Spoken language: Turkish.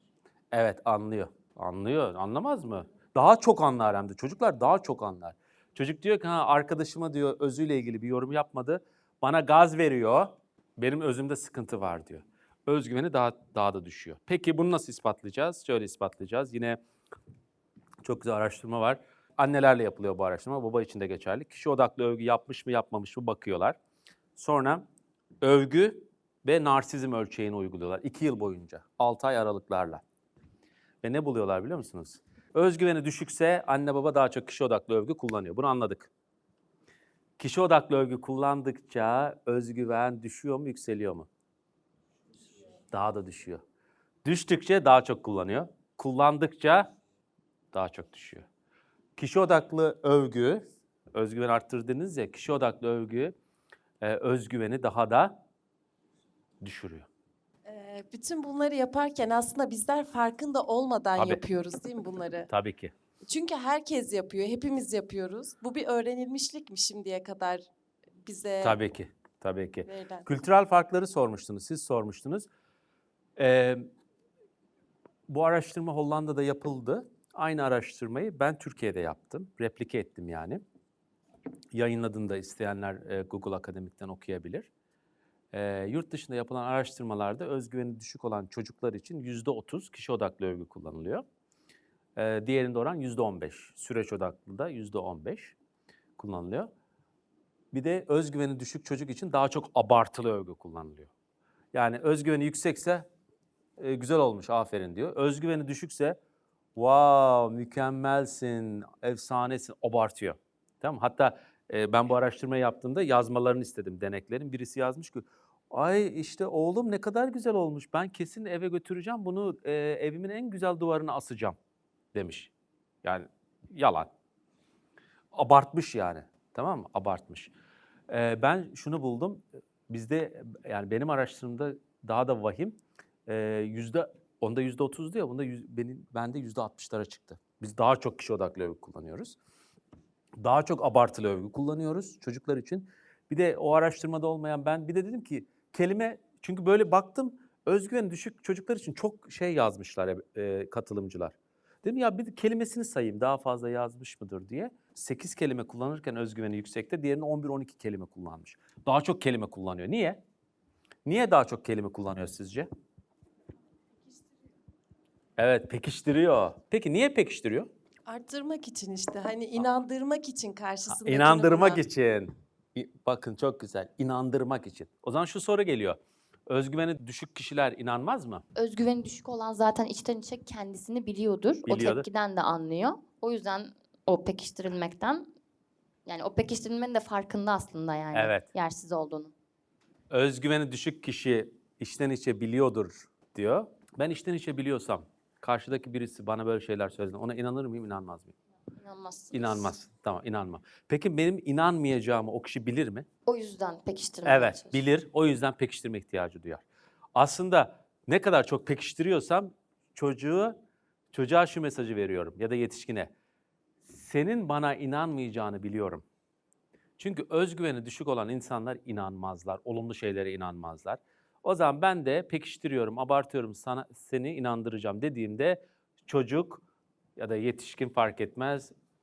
Evet anlıyor. Anlıyor. Anlamaz mı? Daha çok anlar hem de. Çocuklar daha çok anlar. Çocuk diyor ki ha arkadaşıma diyor özüyle ilgili bir yorum yapmadı. Bana gaz veriyor. Benim özümde sıkıntı var diyor. Özgüveni daha daha da düşüyor. Peki bunu nasıl ispatlayacağız? Şöyle ispatlayacağız. Yine çok güzel araştırma var. Annelerle yapılıyor bu araştırma. Baba için de geçerli. Kişi odaklı övgü yapmış mı yapmamış mı bakıyorlar. Sonra övgü ve narsizm ölçeğini uyguluyorlar. iki yıl boyunca. 6 ay aralıklarla. Ve ne buluyorlar biliyor musunuz? Özgüveni düşükse anne baba daha çok kişi odaklı övgü kullanıyor. Bunu anladık. Kişi odaklı övgü kullandıkça özgüven düşüyor mu, yükseliyor mu? Daha da düşüyor. Düştükçe daha çok kullanıyor. Kullandıkça daha çok düşüyor. Kişi odaklı övgü, özgüven arttırdınız ya, kişi odaklı övgü e, özgüveni daha da düşürüyor. Bütün bunları yaparken aslında bizler farkında olmadan Tabii. yapıyoruz değil mi bunları? Tabii ki. Çünkü herkes yapıyor, hepimiz yapıyoruz. Bu bir öğrenilmişlik mi şimdiye kadar bize Tabii ki. Tabii ki. verilen? Kültürel farkları sormuştunuz, siz sormuştunuz. Ee, bu araştırma Hollanda'da yapıldı. Aynı araştırmayı ben Türkiye'de yaptım. Replike ettim yani. Yayınladığında isteyenler e, Google Akademik'ten okuyabilir. Ee, yurt dışında yapılan araştırmalarda özgüveni düşük olan çocuklar için yüzde otuz kişi odaklı övgü kullanılıyor. Ee, diğerinde oran yüzde on beş. Süreç odaklı da yüzde on beş kullanılıyor. Bir de özgüveni düşük çocuk için daha çok abartılı övgü kullanılıyor. Yani özgüveni yüksekse e, güzel olmuş aferin diyor. Özgüveni düşükse wow mükemmelsin, efsanesin abartıyor. Tamam? Hatta e, ben bu araştırmayı yaptığımda yazmalarını istedim deneklerin. Birisi yazmış ki ay işte oğlum ne kadar güzel olmuş. Ben kesin eve götüreceğim bunu e, evimin en güzel duvarına asacağım demiş. Yani yalan. Abartmış yani. Tamam mı? Abartmış. Ee, ben şunu buldum. Bizde yani benim araştırmamda daha da vahim. Ee, yüzde onda yüzde otuzdu ya bunda yüz, benim bende yüzde altmışlara çıktı. Biz daha çok kişi odaklı övgü kullanıyoruz. Daha çok abartılı övgü kullanıyoruz çocuklar için. Bir de o araştırmada olmayan ben bir de dedim ki kelime çünkü böyle baktım özgüven düşük çocuklar için çok şey yazmışlar e, katılımcılar. Dedim ya bir kelimesini sayayım daha fazla yazmış mıdır diye. 8 kelime kullanırken özgüveni yüksekte diğerini 11-12 kelime kullanmış. Daha çok kelime kullanıyor. Niye? Niye daha çok kelime kullanıyor sizce? Evet pekiştiriyor. Peki niye pekiştiriyor? Arttırmak için işte hani inandırmak için karşısındakini İnandırmak için. Bakın çok güzel. İnandırmak için. O zaman şu soru geliyor. Özgüveni düşük kişiler inanmaz mı? Özgüveni düşük olan zaten içten içe kendisini biliyordur. O Biliyordur. tepkiden de anlıyor. O yüzden o pekiştirilmekten yani o pekiştirilmenin de farkında aslında yani Evet. yersiz olduğunu. Özgüveni düşük kişi içten içe biliyordur diyor. Ben içten içe biliyorsam karşıdaki birisi bana böyle şeyler söyledi. Ona inanır mıyım, inanmaz mıyım? İnanmazsınız. İnanmaz. Tamam, inanmam. Peki benim inanmayacağımı o kişi bilir mi? O yüzden pekiştirmeye Evet, çalışıyor. bilir. O yüzden pekiştirme ihtiyacı duyar. Aslında ne kadar çok pekiştiriyorsam çocuğu çocuğa şu mesajı veriyorum ya da yetişkine. Senin bana inanmayacağını biliyorum. Çünkü özgüveni düşük olan insanlar inanmazlar, olumlu şeylere inanmazlar. O zaman ben de pekiştiriyorum, abartıyorum, sana seni inandıracağım dediğimde çocuk ya da yetişkin fark etmez